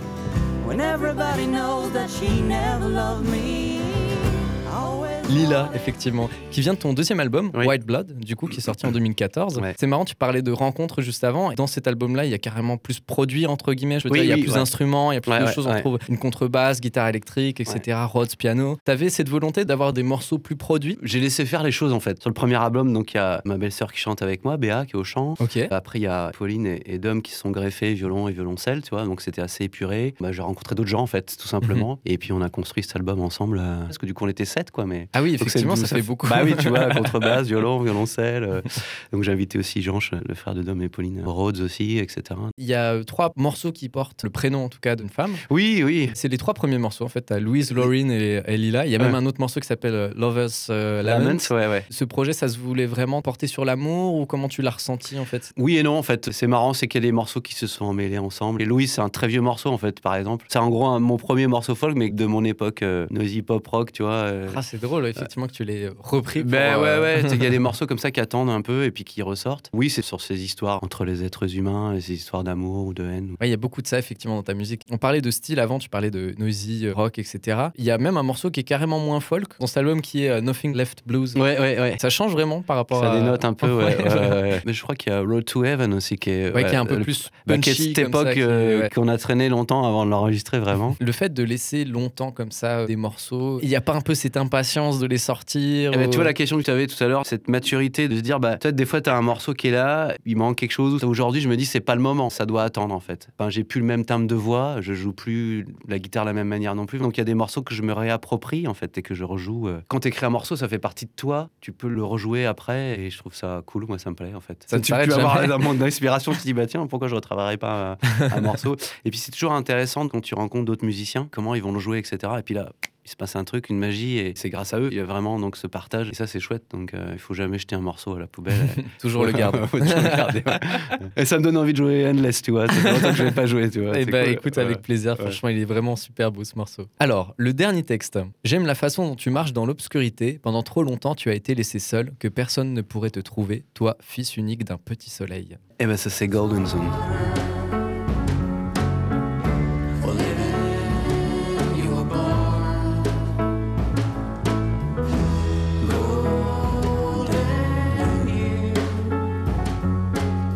When everybody knows that she never loved me. I always Lila, wanted effectivement, qui vient de ton deuxième album, Oui. White Blood, du coup, qui est sorti en 2014. Ouais. C'est marrant, tu parlais de rencontres juste avant. Dans cet album-là, il y a carrément plus produit, entre guillemets. Je veux Oui, dire, il y a oui, plus ouais. d'instruments, il y a plus Ouais, de ouais, choses. On ouais. trouve une contrebasse, guitare électrique, etc., Rhodes, piano. T'avais cette volonté d'avoir des morceaux plus produits J'ai laissé faire les choses en fait. Sur le premier album, donc il y a ma belle-sœur qui chante avec moi, Béa, qui est au chant. Ok. Après, il y a Pauline et, et Dom qui se sont greffés violon et violoncelle, tu vois, donc c'était assez épuré. Bah, j'ai rencontré d'autres gens, en fait, tout simplement. Mhm. Et puis, on a construit cet album ensemble, euh, parce que du coup, on était sept, quoi, mais... Ah oui, Donc, effectivement, c'est- ça fait beaucoup. Bah oui, tu vois, contrebasse, violon, violoncelle. euh. Donc, j'ai invité aussi Jean, le frère de Dom et Pauline Rhodes aussi, etc. Il y a euh, trois morceaux qui portent le prénom, en tout cas, d'une femme. Oui, oui. C'est les trois premiers morceaux, en fait. T'as Louise, Lauryn et, et Lila. Il y a même Ouais. un autre morceau qui s'appelle euh, Lovers euh, Lament. Laments, ouais, ouais. Ce projet, ça se voulait vraiment porter sur l'amour ou comment tu l'as ressenti en fait Oui et non, en fait. C'est marrant, c'est qu'il y a des morceaux qui se sont emmêlés ensemble. Et Louis, c'est un très vieux morceau, en fait, par exemple. C'est en gros un- mon premier morceau folk, mais de mon époque, euh, noisy pop rock, tu vois. euh, Ah, c'est drôle. drôle, effectivement, que tu l'aies repris. pour, Ben ouais, euh, ouais. tu sais, Il y a des morceaux comme ça qui attendent un peu et puis qui ressortent. Oui, c'est sur ces histoires entre les êtres humains, et ces histoires d'amour ou de haine. Ouais, il y a beaucoup de ça effectivement dans ta musique. On parlait de style avant, tu parlais de noisy, euh, rock, etc. Il y a même un morceau qui est carrément moins folk dans cet album qui est euh, Nothing Left Blues. Ouais, ouais, ouais. Ça change vraiment par rapport Ça à. dénote un peu, ouais. Ouais, ouais, ouais, ouais. Mais je crois qu'il y a Road to Heaven aussi qui est, Ouais, qui est un peu le- plus bah, qui est punchy, cette comme ça, époque qui est- euh, ouais. qu'on a traîné longtemps avant de l'enregistrer vraiment. Le fait de laisser longtemps comme ça euh, des morceaux, il n'y a pas un peu cette impatience de les sortir Eh ben, ou- tu vois la question que tu avais tout à l'heure, cette maturité de se dire, bah, peut-être des fois tu as un morceau qui est là, il manque quelque chose. Aujourd'hui, je me dis, c'est pas le moment, ça doit attendre en fait. Enfin, j'ai plus le même timbre de voix, je joue plus la guitare de la même manière non plus. Donc il y a des morceaux que je me réapproprie en fait et que je rejoue. euh. Quand tu écris un morceau, ça fait partie de toi, tu peux le rejouer après et je trouve ça cool, moi ça me plaît en fait. Ça ne tu s'arrête peux avoir jamais. un manque d'inspiration, tu te dis, bah tiens, pourquoi je retravaillerais pas euh, un, un morceau Et puis c'est toujours intéressant quand tu rencontres d'autres musiciens, comment ils vont le jouer, etc. Et puis là, il se passe un truc, une magie, et c'est grâce à eux. Il y a vraiment donc ce partage, et ça c'est chouette. Donc euh, il faut jamais jeter un morceau à la poubelle. Toujours le garder. Faut toujours le garder, ouais. Et ça me donne envie de jouer Endless, tu vois. Ça fait longtemps que je vais pas jouer, tu vois. Eh C'est ben, cool. écoute, Ouais. avec plaisir. Franchement, il est vraiment super beau ce morceau. Alors, le dernier texte. J'aime la façon dont tu marches dans l'obscurité. Pendant trop longtemps, tu as été laissé seul, que personne ne pourrait te trouver, toi, fils unique d'un petit soleil. Eh ben ça c'est Golden Zone. For living, you were born. Golden years.